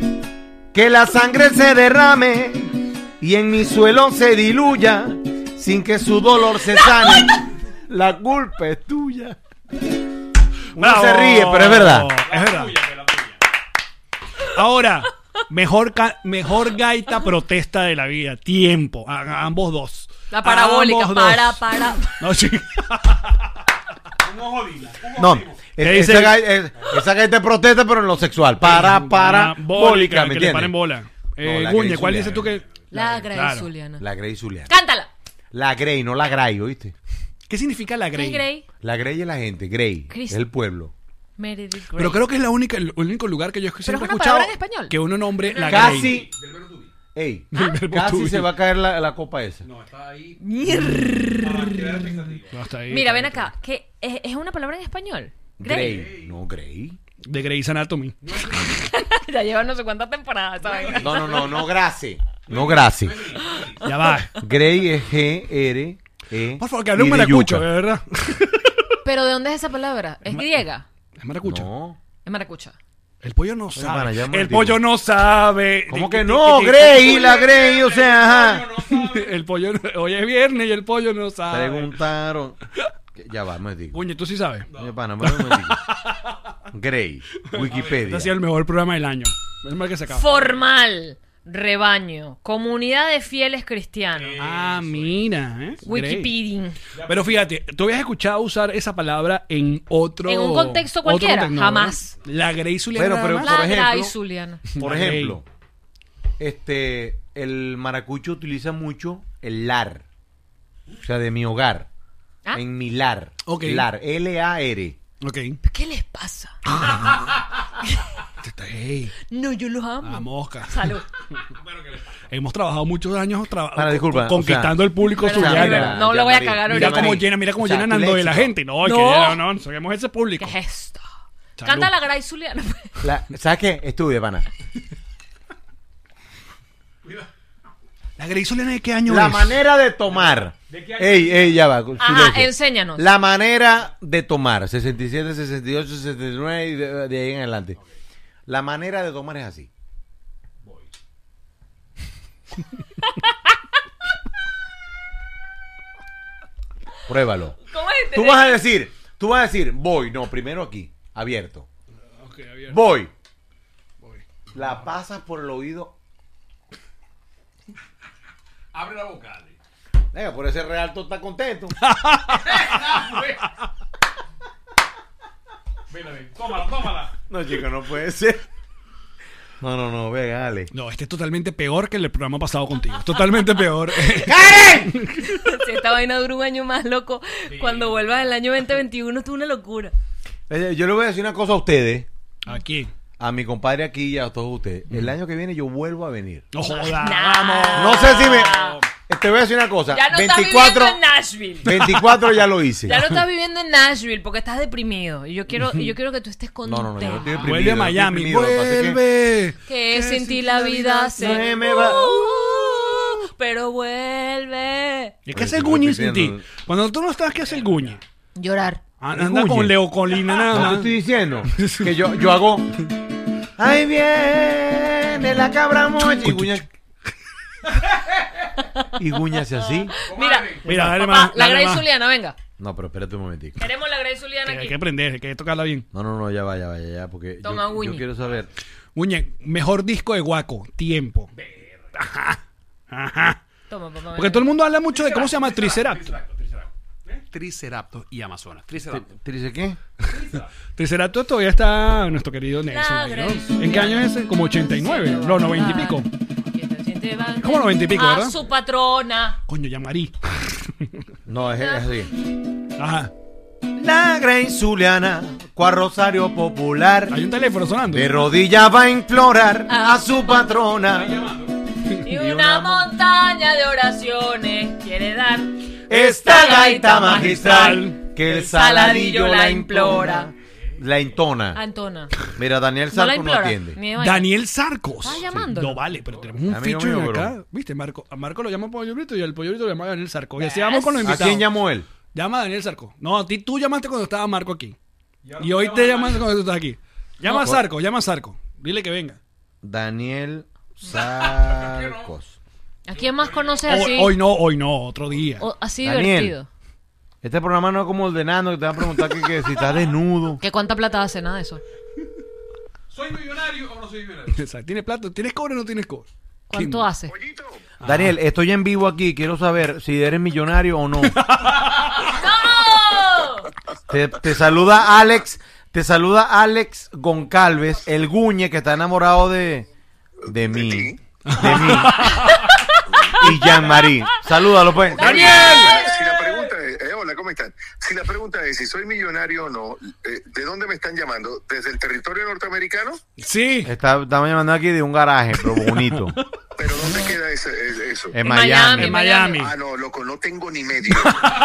Que la sangre se derrame y en mi suelo se diluya sin que su dolor se sane. La culpa es tuya. Uno Bravo. se ríe, pero es verdad. Es verdad. Ahora, mejor, ca- mejor gaita protesta de la vida. Tiempo. A, a ambos dos. La parabólica. Ambos dos. Para, para. No, sí. No, ¿Qué es- dice? esa, gai- es- esa gaita protesta, pero en lo sexual. Para, para, bólica, ¿me que le paren entiendes? bola. Eh, la Guñe, Grey ¿cuál Zuliana. dices tú que.? La Grey, Grey claro. Zuliana. La Grey Zuliana. Cántala. La Grey, no la Grey, ¿oíste? ¿Qué significa la Grey? Grey. Grey. La Grey es la gente, Grey, Chris. es el pueblo. Meredith Grey. Pero creo que es la única, el único lugar que yo he siempre es he una escuchado palabra en español. que uno nombre la Grey. Casi, ey, Del verbo to casi be. se va a caer la, la copa esa. No, hasta ahí. Mira, ven acá. ¿Qué es, es una palabra en español? Grey. no Grey. De Grey's Anatomy. ya lleva no sé cuántas temporadas, ¿sabes? No, no, no, no gracias. No gracias. Ya va. Grey es G R E. Por favor, que hable un y de maracucho, de yuca. verdad. ¿Pero de dónde es esa palabra? ¿Es griega? Es maracucho. No, Es maracucha. El pollo no sabe. pana, ya me el digo. pollo no sabe. ¿Cómo Di- que di- no? di- Grey, la Grey, o sea, ajá. El pollo, no- hoy es viernes y el pollo no sabe. Preguntaron. Ya va, me digo. Coño, tú sí sabes. Este Coño, pana, me lo digo. Grey, Wikipedia. ha sido el mejor programa del año. Es mal que se acaba. Formal, rebaño, comunidad de fieles cristianos. Eh, ah, mira. ¿eh? Grey. Wikipedia. Pero fíjate, tú habías escuchado usar esa palabra en otro... En un contexto otro cualquiera, contexto, ¿no? jamás. La Grey Zulia Bueno, nada pero- más. La Por ejemplo, Gray Zuliana. Por Ok. ejemplo, este, el maracucho utiliza mucho el lar. O sea, de mi hogar. Ah. En mi lar. Ok. Lar, L-A-R. Ok. ¿Qué les pasa? Te está- hey, No, yo los a amo. mosca. Salud. Hemos trabajado muchos años traba- Pana, disculpa, con- conquistando o sea, el público Pero, zuliano. mira, Mira, no lo voy a cagar ahorita. Marí. cómo llena, mira cómo O sea, llenan tu Ando de léxico. la gente. No, No. que ya, no, no, sabemos ese público. ¿Qué es esto? Salud. Canta la Gray Zuliana. La- ¿Sabes qué? Estudia, pana. ¿La Grey Zuliana de qué año La es? manera de tomar. Ey, ey, ya va. Ajá, silencio. enséñanos. La manera de tomar. 67, 68, 69 y de, de ahí en adelante. La manera de tomar es así. Pruébalo. ¿Cómo es? Tú vas a decir, tú vas a decir, voy, no, primero aquí, abierto. Voy. La pasas por el oído. Abre la boca, dale. Venga, por ese realto está contento. Mira, ven. Tómala, tómala. No, chico, no puede ser. No, no, no, venga, dale. No, este es totalmente peor que el programa pasado contigo. Es Totalmente peor. Si esta vaina dura un año más, loco, cuando vuelvas el año 2021, tú una locura. Eh, Yo le voy a decir una cosa a ustedes, Aquí. a mi compadre aquí y a todos ustedes. El año que viene yo vuelvo a venir. No Ah, joda, Nah. vamos. No sé si me. Te voy a decir una cosa. Ah. Ya no estás 24, viviendo en Nashville. 24 ya lo hice. Ya no estás viviendo en Nashville porque estás deprimido. Y yo quiero, y yo quiero que tú estés No, contento. no, no, yo no estoy deprimido, Vuelve a yo no estoy Miami. deprimido, lo que pasa es que- Vuelve. Que sin ti la vida se se me va. Uh, pero vuelve. ¿Y qué Oye, hace el yo guñi estoy sin ti? diciendo- Cuando tú no estás, ¿qué hace el guñi? Llorar. Ah, El Anda guñi. con Leocolina nada No te más. estoy diciendo que yo, yo hago. Ahí viene la cabra mochi. Y Guña. Y Guña hace así. Mira, Mira, dale papá, más. la dale Grey más. Zuliana, venga. No, pero espérate un momentico. Queremos la Grey Zuliana Hay aquí. que aprender, hay que tocarla bien. No, no, no, ya va, ya va, ya, ya, porque yo- Toma, yo, Guñi. quiero saber. Guñe, mejor disco de Guaco. Tiempo. Ajá. Ajá. Toma, papá. Porque todo el mundo habla mucho de cómo se llama Triceratops. Tricerapto, tricerapto. Tricerapto y Amazonas. Tricerapto. ¿Te dice qué? Triceratops todavía está nuestro querido Nelson. Grey ¿no? Zuliana. ¿En qué año es ese? Como 89, no, 90 y pico. Como 90 y pico, A ¿verdad? su patrona. Coño, llamarí. No, es, es así. Ajá. La Grey Zuliana, cual Rosario Popular, Hay un teléfono sonando. de rodillas va a implorar a su patrona. Y una montaña de oraciones quiere dar. Esta gaita magistral, que el saladillo la implora. La entona. Antona. Mira, Daniel Ah, No la Sarco no, implora. atiende. ni de vaina. Daniel Sarcos. Estaba llamándolo. No vale, pero tenemos un Amigo feature mío, acá. bro. ¿Viste? Marco, a Marco lo llama Pollo Brito y al Pollo Brito lo llama Daniel Sarcos. Y así vamos con los ¿A invitados. quién llamó él? Llama a Daniel Sarcos. No, a ti tú llamaste cuando estaba Marco aquí. Y hoy te llamas cuando tú estás aquí. Llama pues. a Sarco, llama a Sarco. Dile que venga. Daniel Sarcos. ¿A quién más conoces Hoy, así? hoy no, hoy no, otro día. O- así Daniel. divertido. Este programa no es como el de Nano, que te van a preguntar que, que si estás desnudo. ¿Qué cuánta plata hace nada de eso? ¿Soy millonario o no soy millonario? O sea, ¿Tienes plato? ¿Tienes cobre o no tienes cobre? ¿Cuánto ¿Quién? hace? Ah. Daniel, estoy en vivo aquí, quiero saber si eres millonario o no. ¡No! Te, te saluda Alex, te saluda Alex Goncalves, el guñe que está enamorado de de mí, de mí. Y Jean-Marie. Salúdalo pues. Si la pregunta es, eh, hola, ¿cómo están? Si la pregunta es si soy millonario o no, eh, ¿de dónde me están llamando? ¿Desde el territorio norteamericano? Sí. Está, estamos llamando aquí de un garaje, pero bonito. ¿Pero dónde queda ese- es- eso? En Miami. En Miami. Ah, no, loco, no tengo ni medio.